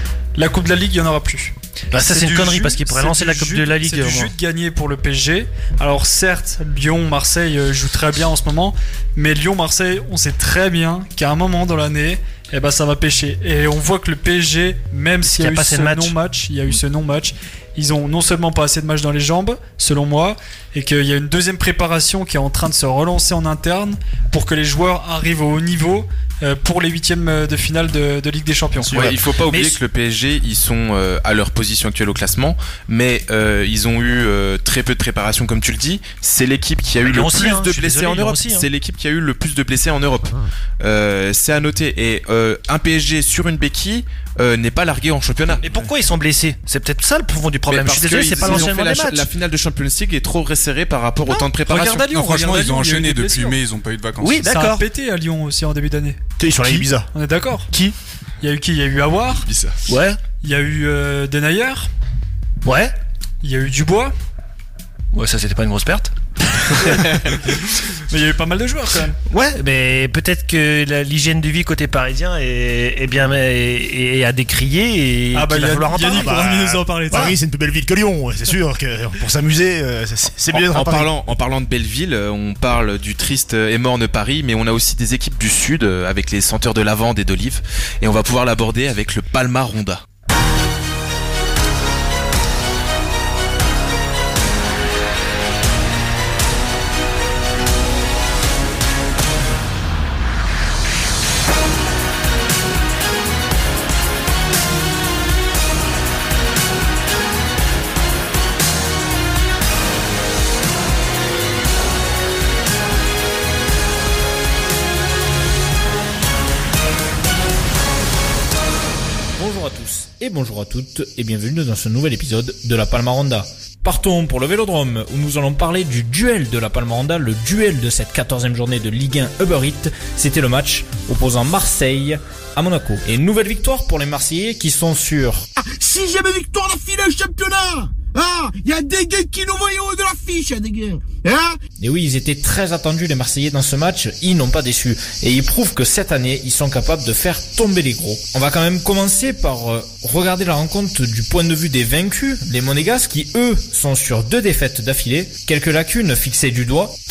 La Coupe de la Ligue, il y en aura plus. Bah, ça, c'est du une connerie jus- parce qu'il pourrait c'est lancer du la Coupe jus- de la Ligue. C'est du au moins. jus de gagner pour le PSG. Alors certes, Lyon, Marseille euh, jouent très bien en ce moment, mais Lyon, Marseille, on sait très bien qu'à un moment dans l'année, eh ben ça va pêcher. Et on voit que le PSG, même s'il y a, Qui a eu pas assez ce de matchs. non-match, il y a eu ce non-match, ils ont non seulement pas assez de matchs dans les jambes, selon moi, et qu'il y a une deuxième préparation qui est en train de se relancer en interne pour que les joueurs arrivent au haut niveau euh, pour les huitièmes euh, de finale de, de Ligue des Champions. Ouais, il faut pas oublier Mais- que le PSG, ils sont euh, à leur position actuelle au classement, mais euh, ils ont eu euh, très peu de préparation, comme tu le dis. C'est l'équipe qui a eu Ils le l'ont plus aussi, hein, de je suis blessés désolé, en ils l'ont Europe. aussi, hein. Ah. C'est l'équipe qui a eu le plus de blessés en Europe. Euh, c'est à noter. Et euh, un PSG sur une béquille euh, n'est pas largué en championnat. Mais pourquoi ils sont blessés C'est peut-être ça le profond du problème. Mais Je suis parce désolé, c'est que ils- pas ils ont l'enchaînement fait la des cha- La matchs. Ah, finale de Champions League est trop resserrée par rapport au temps de préparation. Regarde à Lyon. Non, franchement, regarde à ils Lyon, ont il y a eu enchaîné des depuis blessures. mai, ils ont pas eu de vacances. Oui, Ça a d'accord. pété à Lyon aussi en début d'année. T'es sur la Qui Ibiza. On est d'accord Qui Il y a eu qui Il y a eu Awar, Bizarre. Ouais, il y a eu euh, Denayer, ouais. il y a eu Dubois, Ouais, ça c'était pas une grosse perte. mais il y a eu pas mal de joueurs quand même. Ouais, mais peut-être que la- l'hygiène de vie côté parisien est, est bien est, est à décrier et qu'il Ah il va y a- falloir en Yannick parler. bah, pourra mieux nous en parler. tiens. Paris, c'est une plus belle ville que Lyon, ouais, c'est sûr. Que pour s'amuser, euh, c'est- c'est bien En, d'être à en Paris. parlant, en parlant de Belleville, euh, on parle du triste et morne Paris, mais on a aussi des équipes du Sud euh, avec les senteurs de lavande et d'olive, et on va pouvoir l'aborder avec le Palma Ronda. Bonjour à tous et bonjour à toutes et bienvenue dans ce nouvel épisode de la Palmaranda. Partons pour le Vélodrome où nous allons parler du duel de la Palmaranda, le duel de cette 14e journée de Ligue 1 Uber Eats. C'était le match opposant Marseille à Monaco. Et nouvelle victoire pour les Marseillais qui sont sur Sixième victoire d'affilée au championnat Ah Il y a des gars qui nous voyaient au haut de l'affiche, il y a des gars Hein Et oui, ils étaient très attendus les Marseillais dans ce match, ils n'ont pas déçu. Et ils prouvent que cette année, ils sont capables de faire tomber les gros. On va quand même commencer par euh, regarder la rencontre du point de vue des vaincus, les Monégas, qui eux sont sur deux défaites d'affilée, quelques lacunes fixées du doigt.